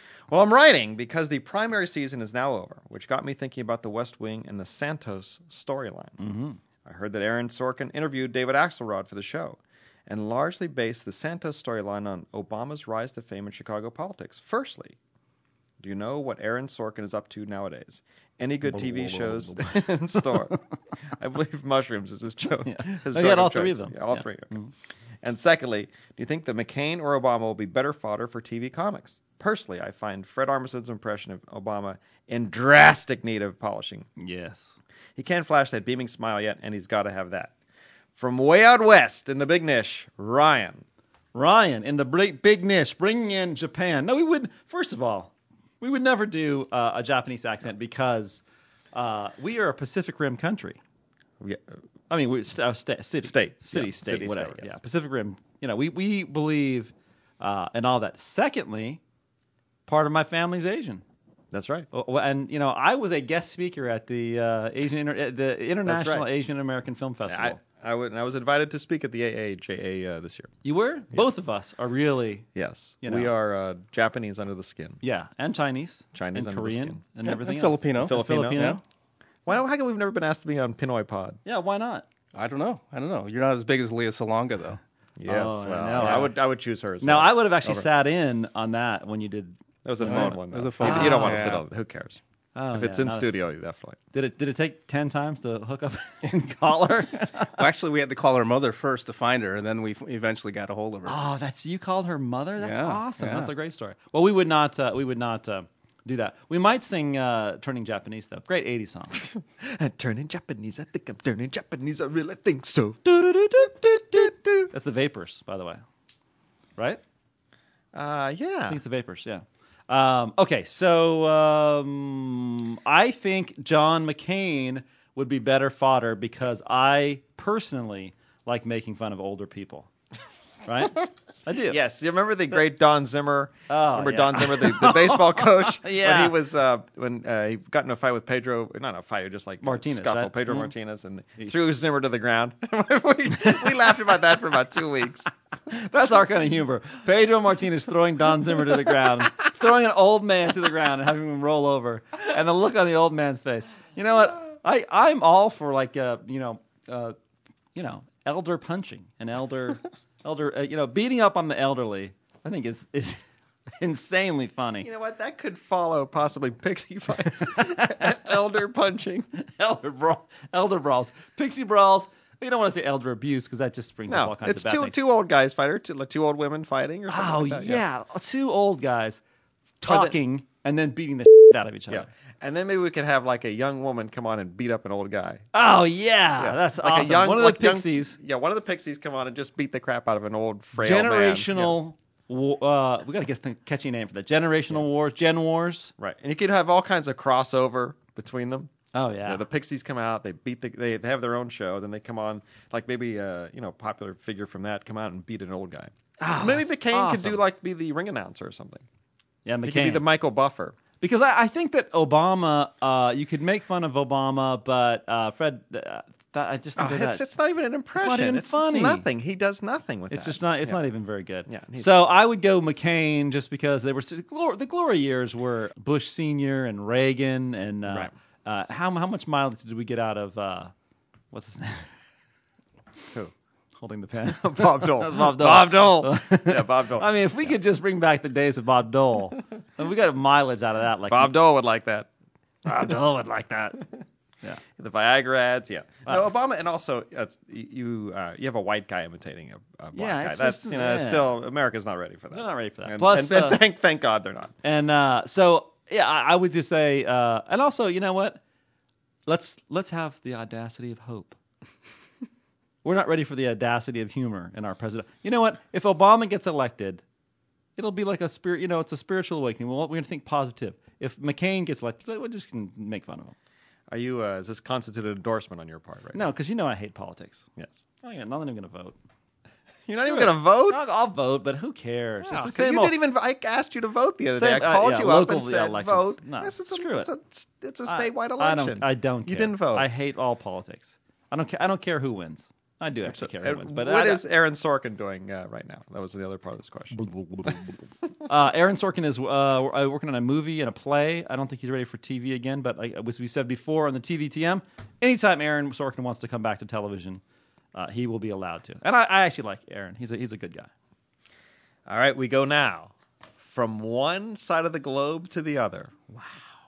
Well, I'm writing because the primary season is now over, which got me thinking about the West Wing and the Santos storyline. Mm-hmm. I heard that Aaron Sorkin interviewed David Axelrod for the show and largely based the Santos storyline on Obama's rise to fame in Chicago politics. Firstly, do you know what Aaron Sorkin is up to nowadays? Any good TV shows in store? I believe mushrooms is his joke. his Oh, he had drug all of three of choice. them. Yeah, all Yeah. Mm-hmm. three. okay. And secondly, do you think that McCain or Obama will be better fodder for TV comics? Personally, I find Fred Armisen's impression of Obama in drastic need of polishing. Yes. He can't flash that beaming smile yet, and he's got to have that. From way out west in the Big Nish, Ryan. Ryan in the big, big niche, bringing in Japan. No, we would first of all, we would never do uh, a Japanese accent because uh, we are a Pacific Rim country. Yeah, I mean, we st- uh, sta- city, State, city, yeah. state, City, whatever. state, yes. yeah, Pacific Rim. You know, we we believe uh, in all that. Secondly, part of my family's Asian. that's right. Well, well, and you know, I was a guest speaker at the uh, Asian Inter- at the International Asian American Film Festival. I, I, would, I was invited to speak at the AAJA uh, this year. you were both of us are really Yes. You We know. are uh, Japanese under the skin. yeah, and Chinese, Chinese and under the Korean, skin. and Yeah, everything and else. Filipino. And Filipino, Filipino. yeah. Why how come we've never been asked to be on Pinoy Pod? Yeah, why not? I don't know. I don't know. You're not as big as Leah Salonga though. Yes. Oh, I well, know. I would I would choose her as Now well. I would have actually Over. sat in on that when you did. That was a Yeah, phone one. it was though. a phone You- one. You, don't want to Yeah. sit on. Who cares? Oh, if it's yeah, in not a- definitely. definitely. Did it did it take ten times to hook up and call her? Well, actually, we had to call her mother first to find her, and then we f- eventually got a hold of her. oh, that's you called her mother. That's Yeah, awesome. yeah. That's a great story. Well, we would not uh, we would not uh, do that. We might sing uh, "Turning Japanese" though. Great '80s song. I'm turning Japanese. I think I'm turning Japanese. I really think so. that's the Vapors, by the way. Right? Uh, I yeah. think it's the Vapors. Yeah. Um, okay, so um, I think John McCain would be better fodder because I personally like making fun of older people. Right? I do. Yes, you remember the great Don Zimmer? Oh, remember yeah. Don Zimmer, the, the baseball coach? Yeah. When he was uh, when uh, he got in a fight with Pedro, not a fight, just like Martinez, scuffle, right? Mm-hmm. Pedro Martinez, and threw Zimmer to the ground. we, we laughed about that for about two weeks. That's our kind of humor. Pedro Martinez throwing Don Zimmer to the ground, throwing an old man to the ground and having him roll over, and the look on the old man's face. You know what? I I'm all for like uh you know uh you know elder punching and elder elder uh, you know beating up on the elderly. I think is is insanely funny. You know what? That could follow possibly pixie fights, elder punching. elder brawl, elder brawls, pixie brawls. You don't want to say elder abuse because that just brings up all No, kinds it's of bad two things. two old guys fighting, two, two old women fighting, or something. Oh like that. yeah. two old guys Or the- talking and then beating the shit out of each other. yeah. And then maybe we could have like a young woman come on and beat up an old guy. Oh yeah, that's Like a awesome. young- One of the like young- Oh, pixies, yeah, one of the pixies come on and just beat the crap out of an old frail man. Yes. generational. wa- Uh, we got to get a catchy name for that. Generational wars, Gen wars. Right, and you could have all kinds of crossover between them. Oh You yeah, know, the pixies come out, they beat the, they, they have their own show, then they come on like maybe uh, you know popular figure from that come out and beat an old guy. maybe McCain could do Oh, awesome. like be the ring announcer or something. yeah He could be McCain. the Michael Buffer. because I, I think that Obama, uh, you could make fun of Obama, but uh, Fred, uh, th- I just think that Oh, it's, it's not even an impression. even funny. nothing. He does nothing with It's that. just not. It's Yeah. not even very good. Yeah, neither. So I would go McCain just because they were the glory, the glory years were Bush senior and Reagan and uh, Right. uh, how how much mileage did we get out of uh, what's his name? Who? Holding the pen. Bob Dole. Bob Dole. Bob Dole. yeah, Bob Dole. I mean, if we could just bring back the days of Bob Dole, and we got mileage out of that. Like Bob Dole would like that. Ah, Bill would like that. Yeah. Uh. the Viagra ads. Yeah, no, Obama, and also that's, you uh, you have a white guy imitating a, a black Yeah, guy. it's That's just- you know yeah. still America's not ready for that. They're not ready for that. And, Plus, and- and uh, thank thank God they're not. And uh, so, yeah, I, I would just say, uh, and also, you know what? Let's let's have the audacity of hope. We're not ready for the audacity of humor in our president. You know what? If Obama gets elected, it'll be like a spirit. You know, it's a spiritual awakening. Well, we're going to think positive. If McCain gets elected, we're just going to make fun of him. Are you? Uh, is this constituted endorsement on your part right now? No, because you know I hate politics. Oh, Yes. I'm not even going to vote. You're not even gonna voot. I'll, I'll vote, but who cares? it's Yeah, the 'cause same you old, didn't even. I asked you to vote the other Same- day. uh, I called yeah, you up local and said, elections. "Vote." No, yes, it's screw a, it. It's a, it's a I- statewide election. I don't. I don't. You care. didn't vote. I hate all politics. I don't care. I don't care who wins. I do actually care who And wins. But er, what I- is Aaron Sorkin doing uh, right now? That was the other part of this question. uh, Aaron Sorkin is uh, uh, working on a movie and a play. I don't think he's ready for TV again. But like as we said before on the TVTM, anytime Aaron Sorkin wants to come back to television, uh, he will be allowed to. And I, I actually like Aaron. He's a he's a good guy. All right, we go now from one side of the globe to the other. Wow.